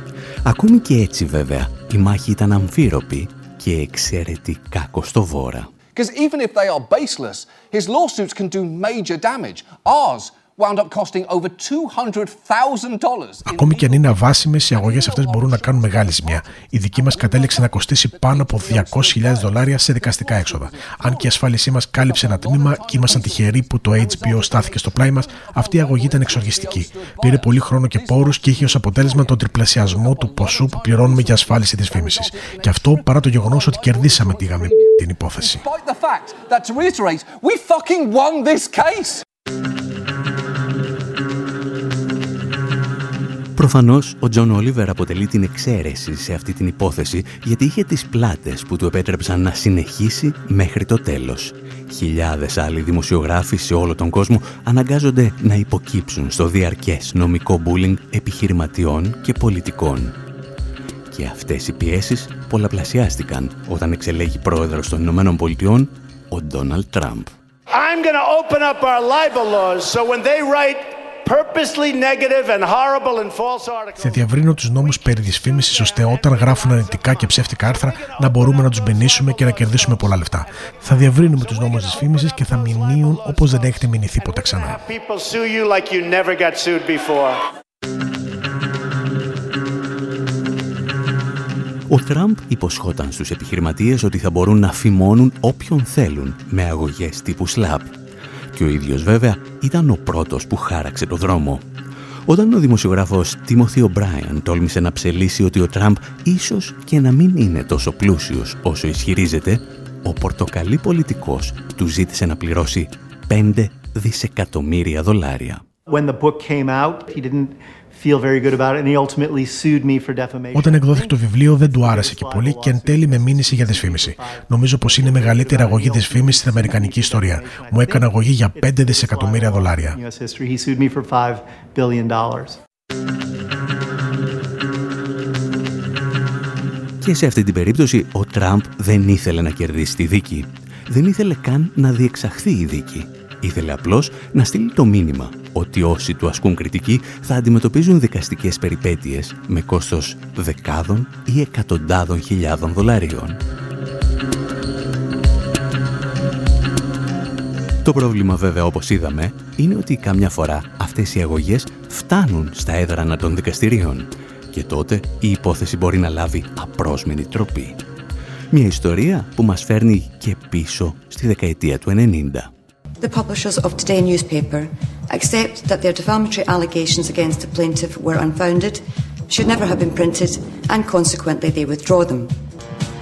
Ακόμη και έτσι βέβαια, η μάχη ήταν αμφίροπη και εξαιρετικά κοστοβόρα. Because even if they are baseless, his lawsuits can do major damage. Ours wound up costing over $200,000. Ακόμη και αν είναι αβάσιμες, οι αγωγές αυτές μπορούν να κάνουν μεγάλη ζημιά. Η δική μας κατέληξε να κοστίσει πάνω από 200.000 δολάρια σε δικαστικά έξοδα. Αν και η ασφάλισή μας κάλυψε ένα τμήμα και ήμασταν τυχεροί που το HBO στάθηκε στο πλάι μας, αυτή η αγωγή ήταν εξοργιστική. Πήρε πολύ χρόνο και πόρους και είχε ως αποτέλεσμα τον τριπλασιασμό του ποσού που πληρώνουμε για ασφάλιση της φήμησης. Και αυτό παρά το γεγονός ότι κερδίσαμε τη γαμή την υπόθεση. Προφανώς, ο Τζον Όλιβερ αποτελεί την εξαίρεση σε αυτή την υπόθεση γιατί είχε τις πλάτες που του επέτρεψαν να συνεχίσει μέχρι το τέλος. Χιλιάδες άλλοι δημοσιογράφοι σε όλο τον κόσμο αναγκάζονται να υποκύψουν στο διαρκές νομικό μπούλινγκ επιχειρηματιών και πολιτικών. Και αυτές οι πιέσεις πολλαπλασιάστηκαν όταν εξελέγει πρόεδρος των Ηνωμένων Πολιτειών ο Ντόναλτ Τραμπ. I'm going to open up our libel laws so when they write purposely negative and horrible and false articles. Θα διαβρύνω τους νόμους περί δυσφήμισης ώστε όταν γράφουν αρνητικά και ψεύτικα άρθρα να μπορούμε να τους μπενήσουμε και να κερδίσουμε πολλά λεφτά. Θα διαβρύνουμε τους νόμους δυσφήμισης και θα μηνύουν όπως δεν έχετε μηνυθεί ποτέ ξανά. People sue you like you never got sued before. Ο Τραμπ υποσχόταν στους επιχειρηματίες ότι θα μπορούν να φημώνουν όποιον θέλουν με αγωγές τύπου SLAP. Και ο ίδιος βέβαια ήταν ο πρώτος που χάραξε το δρόμο. Όταν ο δημοσιογράφος Τίμωθη Μπράιαν τόλμησε να ψελίσει ότι ο Τραμπ ίσως και να μην είναι τόσο πλούσιος όσο ισχυρίζεται, ο πορτοκαλί πολιτικός του ζήτησε να πληρώσει 5 δισεκατομμύρια δολάρια. When the book came out, he didn't feel very good about it and he ultimately sued me for defamation. Όταν εκδόθηκε το βιβλίο δεν του άρεσε και πολύ και εν τέλει με μήνυσε για δυσφήμιση. Νομίζω πως είναι η μεγαλύτερη αγωγή δυσφήμισης στην Αμερικανική ιστορία. Μου έκανε αγωγή για 5 δισεκατομμύρια δολάρια. US history, he sued me for 5 billion dollars. Και σε αυτή την περίπτωση ο Τραμπ δεν ήθελε να κερδίσει τη δίκη. Δεν ήθελε καν να διεξαχθεί η δίκη. Ήθελε απλώς να στείλει το μήνυμα ότι όσοι του ασκούν κριτική θα αντιμετωπίζουν δικαστικές περιπέτειες με κόστος δεκάδων ή εκατοντάδων χιλιάδων δολαρίων. Το πρόβλημα βέβαια όπως είδαμε είναι ότι καμιά φορά αυτές οι αγωγές φτάνουν στα έδρανα των δικαστηρίων και τότε η υπόθεση μπορεί να λάβει απρόσμενη τροπή. Μια ιστορία που μας φέρνει και πίσω στη δεκαετία του 90. The publishers of today's newspaper accept that their defamatory allegations against the plaintiff were unfounded, should never have been printed, and consequently they withdraw them.